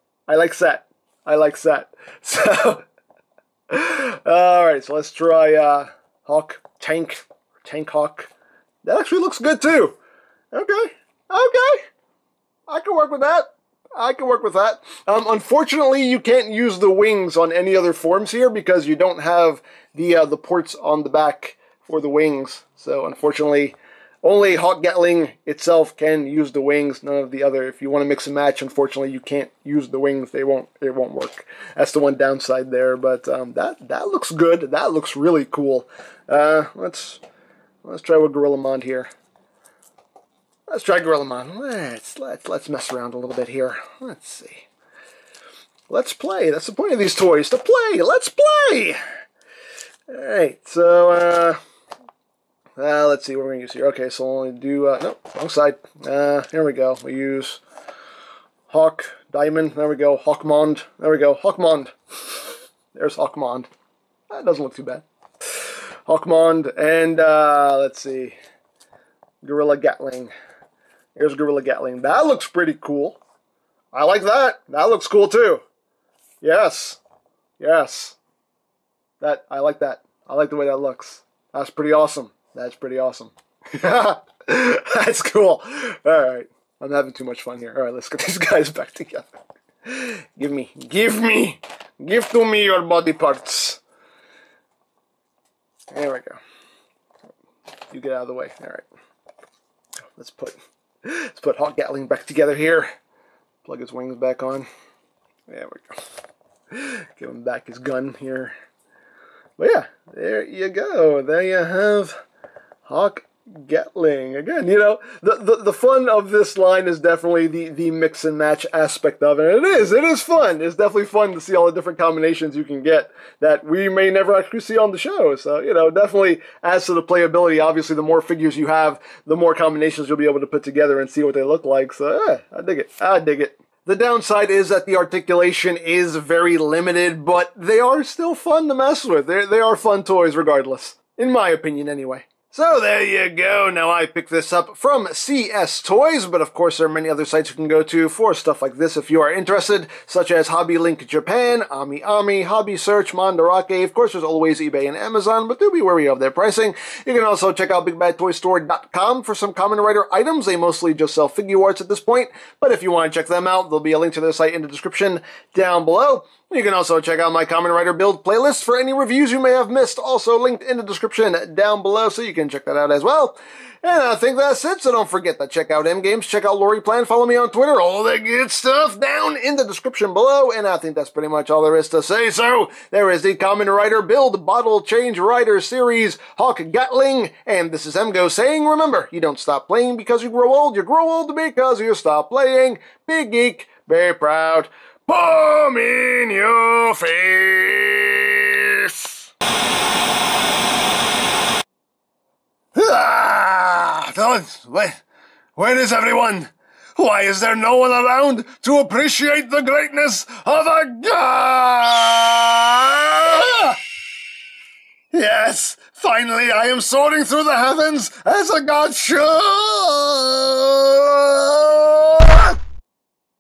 I like that. I like that. So all right, so let's try uh, Hawk Tank Tank Hawk. That actually looks good too. Okay, okay, I can work with that. I can work with that. Um, unfortunately, you can't use the wings on any other forms here because you don't have the uh, the ports on the back for the wings. So unfortunately, only Hawk Gatling itself can use the wings. None of the other. If you want to mix and match, unfortunately, you can't use the wings. They won't. It won't work. That's the one downside there. But um, that that looks good. That looks really cool. Uh, let's let's try with Gorilla here. Let's try Gorilla Let's let's let's mess around a little bit here. Let's see. Let's play. That's the point of these toys to play. Let's play. All right. So. Uh, uh, let's see what we're going to use here. Okay, so we'll only do, uh, no, wrong side. Uh, here we go. We use Hawk, Diamond, there we go. Hawkmond, there we go. Hawkmond. There's Hawkmond. That doesn't look too bad. Hawkmond, and, uh, let's see. Gorilla Gatling. Here's Gorilla Gatling. That looks pretty cool. I like that. That looks cool too. Yes. Yes. That, I like that. I like the way that looks. That's pretty awesome. That's pretty awesome. That's cool. All right. I'm having too much fun here. All right, let's get these guys back together. Give me, give me, give to me your body parts. There we go. You get out of the way. All right. Let's put let's put Hawk Gatling back together here. Plug his wings back on. There we go. Give him back his gun here. But yeah, there you go. There you have Hawk Gatling. Again, you know, the, the, the fun of this line is definitely the, the mix and match aspect of it. it is, it is fun. It's definitely fun to see all the different combinations you can get that we may never actually see on the show. So, you know, definitely adds to the playability. Obviously, the more figures you have, the more combinations you'll be able to put together and see what they look like. So, yeah, I dig it. I dig it. The downside is that the articulation is very limited, but they are still fun to mess with. They're, they are fun toys regardless. In my opinion, anyway. So there you go. Now I picked this up from CS Toys, but of course there are many other sites you can go to for stuff like this if you are interested, such as Hobby Link Japan, Ami Ami, Hobby Search, Mandarake. Of course, there's always eBay and Amazon, but do be wary of their pricing. You can also check out BigBadToyStore.com for some Kamen Rider items. They mostly just sell Figuarts at this point, but if you want to check them out, there'll be a link to their site in the description down below. You can also check out my Kamen Rider build playlist for any reviews you may have missed, also linked in the description down below, so you can check that out as well. And I think that's it, so don't forget to check out EmGames, check out LoriPlan, follow me on Twitter, all that good stuff down in the description below. And I think that's pretty much all there is to say. So there is the Kamen Rider Build Bottle Change Rider Series Hawk Gatling, and this is EmGo saying, remember, you don't stop playing because you grow old, you grow old because you stop playing. Big Geek, very proud. Palm in your face. Where, where is everyone? Why is there no one around to appreciate the greatness of a god? Yes, finally I am soaring through the heavens as a god should.